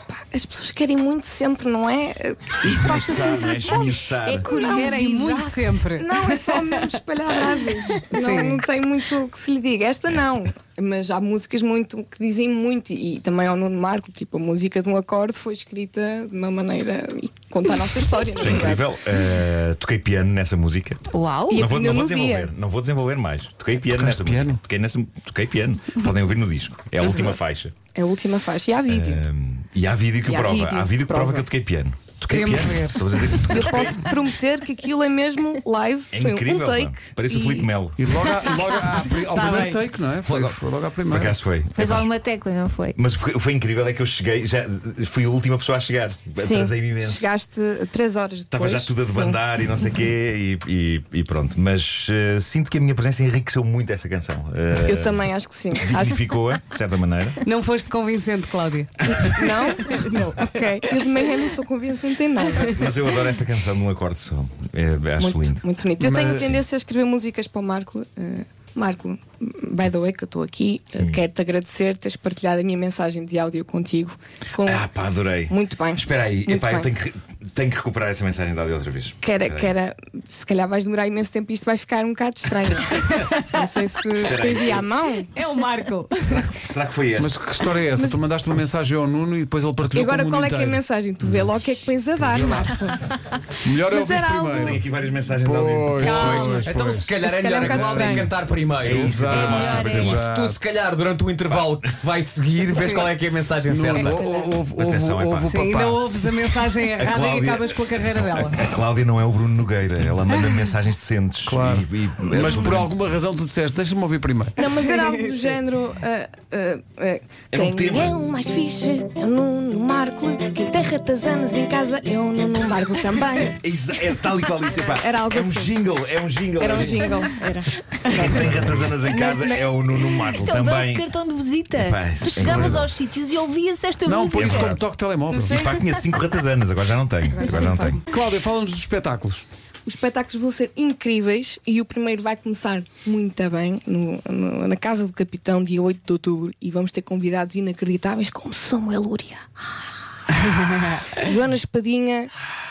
As pessoas querem muito sempre, não é? Isto faz-se Esmiuçar, não é? sentir. Esmiuçar. Querem muito sempre. Não, é só mesmo espalhar brasas. Não, Sim. não tem muito o que se lhe diga. Esta não. Mas há músicas muito que dizem muito. E também ao Nuno Marco, tipo, a música de um acorde foi escrita de uma maneira e conta a nossa história, é? na Foi verdade. é incrível. Eh, toquei piano nessa música. Uau! E Não vou, não aprendeu vou no dia. desenvolver, não vou desenvolver mais. Toquei piano Tocaste nessa piano? música. Toquei, nessa, toquei piano. Podem ouvir no disco. É a última faixa. É a última faixa. E há vídeo. Ehm, e há vídeo que E o há prova. vídeo há vídeo que prova prova. que eu toquei piano. Toquei Queremos piano. ver. Estou a dizer que toquei- Posso prometer que aquilo é mesmo live. É foi incrível. um pá. take. Parece o e- Filipe Melo. E logo, à- logo à pri- ao Tá primeiro bem. take, não é? Foi, Logo- foi logo à Por primeira. acaso foi. Fez alguma tecla, não foi? Mas o que foi incrível é que eu cheguei, já fui a última pessoa a chegar. Atrasei-me imenso. Chegaste três horas Estava depois. já tudo a Sim. debandar e não sei o quê e, e- e pronto. Mas eh, sinto que a minha presença enriqueceu muito essa canção. Eh, Eu também acho que sim. Acho Dignificou-a, de certa maneira. Não foste convincente, Cláudia. Não? Não. Ok. Eu de manhã não sou convincente em nada. Mas eu adoro essa canção de um acorde só. É, acho lindo. Muito, muito bonito. Eu Mas- tenho tendência a escrever músicas para o Marco. eh, Marco, by the way, que eu estou aqui, eh, quero-te agradecer teres partilhado a minha mensagem de áudio contigo. Com... Ah, pá, adorei. Muito bem. Espera aí, Muito epá, eu bem. tenho que, re- tenho que recuperar essa mensagem dada outra vez. Que era- Espera aí. que era- se calhar vais demorar imenso tempo e isto vai ficar um bocado estranho. não sei se tens aí à mão. É o Marco. Será que foi esta? Mas que história é essa? Tu mandaste uma mensagem ao Nuno e depois ele E partilhou agora com o qual mundo é que é a inteiro. mensagem? Tu vê logo o que é que tens a dar, Marco. Melhor é Mas ouvir era algo- primeiro. Tenho aqui várias mensagens Pois, ao vivo. pois, pois, Então, se calhar é Se calhar melhor é um a bocado Cláudia estranho. cantar primeiro. É isso, Exato. mostra, por É exemplo. isso. Tu, se calhar, durante o intervalo que se vai seguir, vês qual é que é a mensagem Nuno, certa. ou- ou- ouve- Mas atenção, ouve- é pá. ouve o um Sim, ainda papá. ouves a mensagem errada e Cláudia- acabas com a carreira Atenção, dela. A Cláudia não é o Bruno Nogueira, ela manda mensagens decentes. Claro. E- é e- Mas é por alguma razão tu disseste, deixa-me ouvir primeiro. Não, mas era algo do género. ah, ah, ah, Era um quem tema. é o mais fixe? É o Nuno Marco. Quem tem ratazanas em casa é o Nuno Marco também. Exa- É tal e qual isso, epá. Era algo É um assim. jingle, é um jingle. Era é um jingle. Era. Quem tem ratazanas em casa é o Nuno Marco Isto é um belo também. cartão de visita. Epá, isso tu é chegavas incrível. aos sítios e ouvias esta Não, música. por isso Sim. como toque telemóvel. De facto tinha cinco ratazanas, agora já não tenho. Agora já não tenho. Cláudia, fala-nos dos espetáculos. Os espetáculos vão ser incríveis e o primeiro vai começar muito bem no- no- na Casa do Capitão, dia 8 de outubro, e vamos ter convidados inacreditáveis como Samuel Luria, Joana Espadinha